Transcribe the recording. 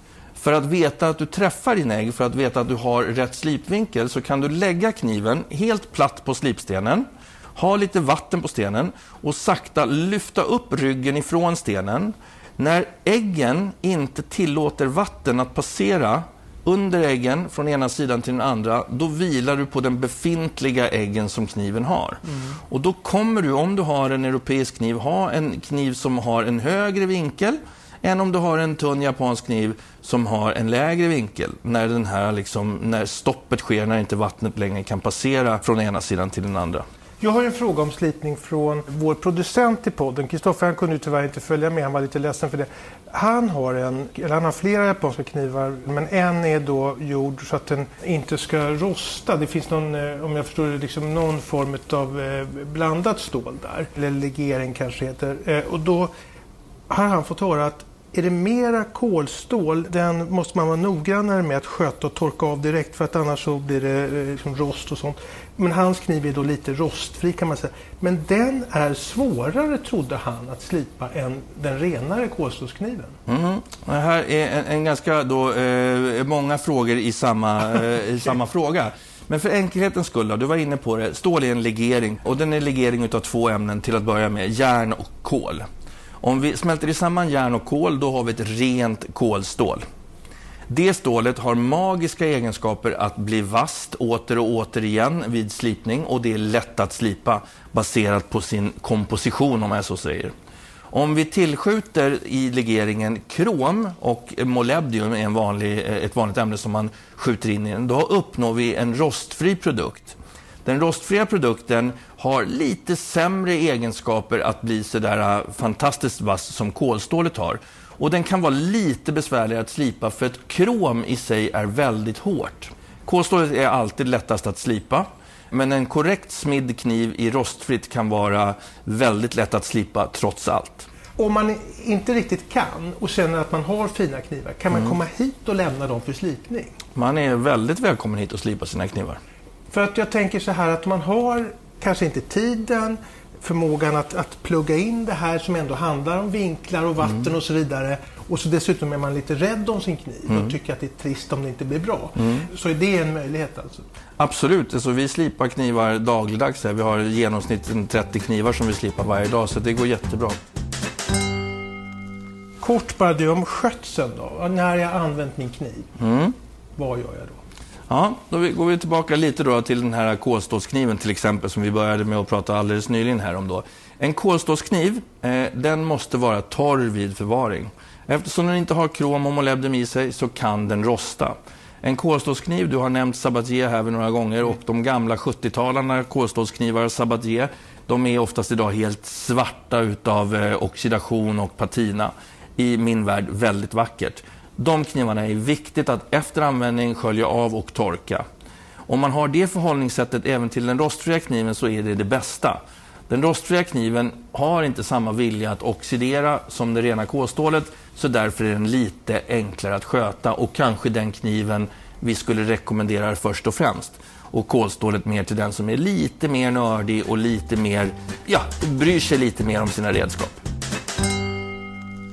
För att veta att du träffar din ägg, för att veta att du har rätt slipvinkel, så kan du lägga kniven helt platt på slipstenen, ha lite vatten på stenen och sakta lyfta upp ryggen ifrån stenen. När äggen inte tillåter vatten att passera under äggen från ena sidan till den andra, då vilar du på den befintliga äggen som kniven har. Mm. Och då kommer du, om du har en europeisk kniv, ha en kniv som har en högre vinkel än om du har en tunn japansk kniv som har en lägre vinkel när, den här liksom, när stoppet sker, när inte vattnet längre kan passera från ena sidan till den andra. Jag har en fråga om slipning från vår producent i podden. Kristoffer kunde ju tyvärr inte följa med, han var lite ledsen för det. Han har, en, eller han har flera japanska knivar, men en är då gjord så att den inte ska rosta. Det finns någon, eh, om jag förstår det, liksom någon form av eh, blandat stål där. Eller legering kanske heter. Eh, och då har han fått höra att är det mera kolstål, den måste man vara noggrannare med att sköta och torka av direkt för att annars så blir det eh, liksom rost och sånt. Men hans kniv är då lite rostfri kan man säga. Men den är svårare trodde han att slipa än den renare kolstålskniven. Mm. Det här är en, en ganska då, eh, många frågor i samma, eh, i samma fråga. Men för enkelhetens skull, då, du var inne på det, stål är en legering och den är legering av två ämnen till att börja med, järn och kol. Om vi smälter samman järn och kol, då har vi ett rent kolstål. Det stålet har magiska egenskaper att bli vasst åter och åter igen vid slipning och det är lätt att slipa baserat på sin komposition om jag så säger. Om vi tillskjuter i legeringen krom och molybdium är en vanlig, eh, ett vanligt ämne som man skjuter in i den, då uppnår vi en rostfri produkt. Den rostfria produkten har lite sämre egenskaper att bli sådär äh, fantastiskt vass som kolstålet har. Och den kan vara lite besvärligare att slipa för att krom i sig är väldigt hårt. Kolstålet är alltid lättast att slipa. Men en korrekt smidd kniv i rostfritt kan vara väldigt lätt att slipa trots allt. Om man inte riktigt kan och känner att man har fina knivar, kan man mm. komma hit och lämna dem för slipning? Man är väldigt välkommen hit och slipa sina knivar. För att jag tänker så här att man har kanske inte tiden, förmågan att, att plugga in det här som ändå handlar om vinklar och vatten mm. och så vidare. Och så dessutom är man lite rädd om sin kniv mm. och tycker att det är trist om det inte blir bra. Mm. Så är det en möjlighet alltså? Absolut. Alltså, vi slipar knivar dagligdags. Här. Vi har i genomsnitt 30 knivar som vi slipar varje dag, så det går jättebra. Kort bara du om skötseln då. När jag använt min kniv, mm. vad gör jag då? Ja, då går vi tillbaka lite då till den här kolstålskniven till exempel som vi började med att prata alldeles nyligen här om. Då. En kolstålskniv, eh, den måste vara torr vid förvaring. Eftersom den inte har krom och molybden i sig så kan den rosta. En kolstålskniv, du har nämnt Sabatier här några gånger och de gamla 70-talarna kolstålsknivar Sabatier, de är oftast idag helt svarta utav eh, oxidation och patina. I min värld väldigt vackert. De knivarna är viktigt att efter användning skölja av och torka. Om man har det förhållningssättet även till den rostfria kniven så är det det bästa. Den rostfria kniven har inte samma vilja att oxidera som det rena kolstålet så därför är den lite enklare att sköta och kanske den kniven vi skulle rekommendera först och främst. Och kolstålet mer till den som är lite mer nördig och lite mer, ja, bryr sig lite mer om sina redskap.